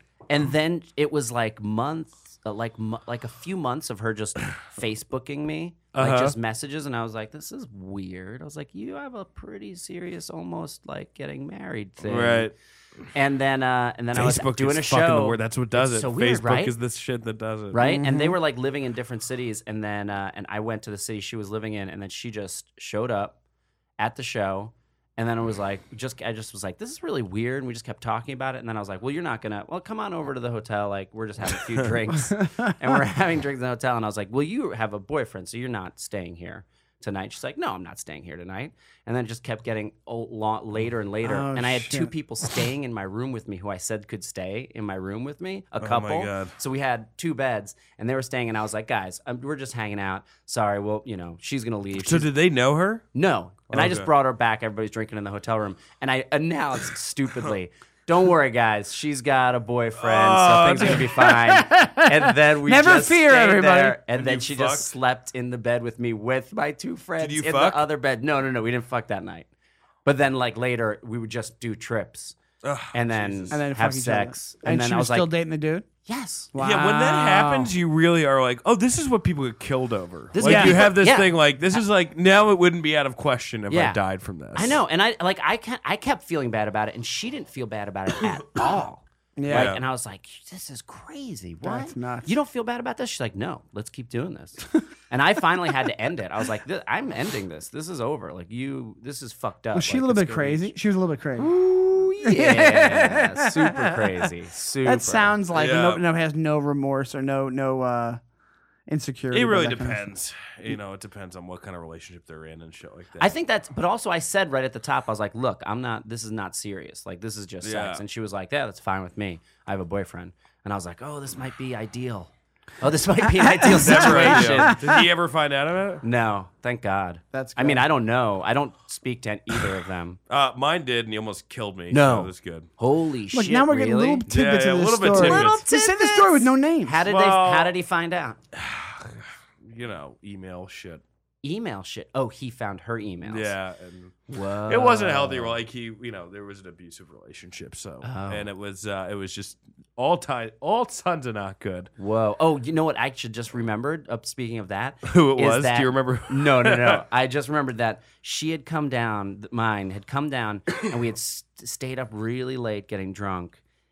and then it was like months, uh, like mo- like a few months of her just Facebooking me, Uh-huh. like just messages, and I was like, this is weird. I was like, you have a pretty serious, almost like getting married thing, Right. And then uh, and then I was Facebook doing is a fucking show. the word. That's what does It's it. So weird, Facebook right? is this shit that does it. right? And they were like living in different cities, and then uh, and I went to the city she was living in, and then she just showed up at the show, and then I was like, just I just was like, this is really weird, and we just kept talking about it, and then I was like, well, you're not gonna, well, come on over to the hotel, like we're just having a few drinks, and we're having drinks in the hotel, and I was like, well, you have a boyfriend, so you're not staying here. Tonight, she's like, "No, I'm not staying here tonight." And then it just kept getting old, long, later and later. Oh, and I had two shit. people staying in my room with me, who I said could stay in my room with me, a Oh my couple. God. So we had two beds, and they were staying, and I was like, guys, um we're just hanging out. Sorry, well, you know, she's gonna leave. So She's- did they know her? no, and I just Okay. brought her back. Everybody's drinking in the hotel room, and I announced stupidly. Don't worry, guys. She's got a boyfriend, so Oh, things are gonna be fine. And then we Never just fear, stayed everybody. there, and Did then you she fuck? just slept in the bed with me with my two friends you in fuck? the other bed. No, no, no, we didn't fuck that night. But then, like later, we would just do trips, Ugh, and then And then have fuck each other. sex, And, then she I was, was still like, dating the dude. yes, Yeah, when that Wow. happens, you really are like, oh, this is what people get killed over. This like is- you have this Yeah. thing like this is like now it wouldn't be out of question if I Yeah. died from this. I know, and I like I can I kept feeling bad about it, and she didn't feel bad about it at all. Yeah. Like, and I was like, "This is crazy. What? That's nuts. You don't feel bad about this?" She's like, "No, let's keep doing this." and I finally had to end it. I was like, "Th- "I'm ending this. This is over. Like you, this is fucked up." Was she Like, a little it's bit gonna be- crazy? She was a little bit crazy. Ooh, yeah, super crazy. Super. That sounds like Yeah. no, no has no remorse or no no uh insecurity. It about really that kind of stuff. depends. You know, it depends on what kind of relationship they're in and shit like that. I think that's, but also I said right at the top, I was like, look, I'm not, this is not serious. Like, this is just sex. Yeah. And she was like, yeah, that's fine with me. I have a boyfriend. And I was like, oh, this might be ideal. Oh, this might be an ideal Never ideal. situation. Did he ever find out about it? No, thank God. That's I mean, good. I don't know. I don't speak to either of them. Uh, mine did, and he almost killed me. No. so that's good. Holy Look, shit! now we're getting really? little tidbits yeah, of this little bit story. tidbits. You said the story with no names. How did Well- they? How did he find out? You know, email shit. Email shit. Oh, he found her emails. Uh, Yeah, and Whoa. it wasn't healthy. Like he, you know, there was an abusive relationship. So, Oh. and it was, uh, it was just all time, all sons are not good. Whoa. Oh, you know what? I should just remembered. Uh, speaking of that, Who it is was? that- Do you remember? No, no, no. I just remembered that she had come down. th- Mine had come down, and we had st- stayed up really late getting drunk.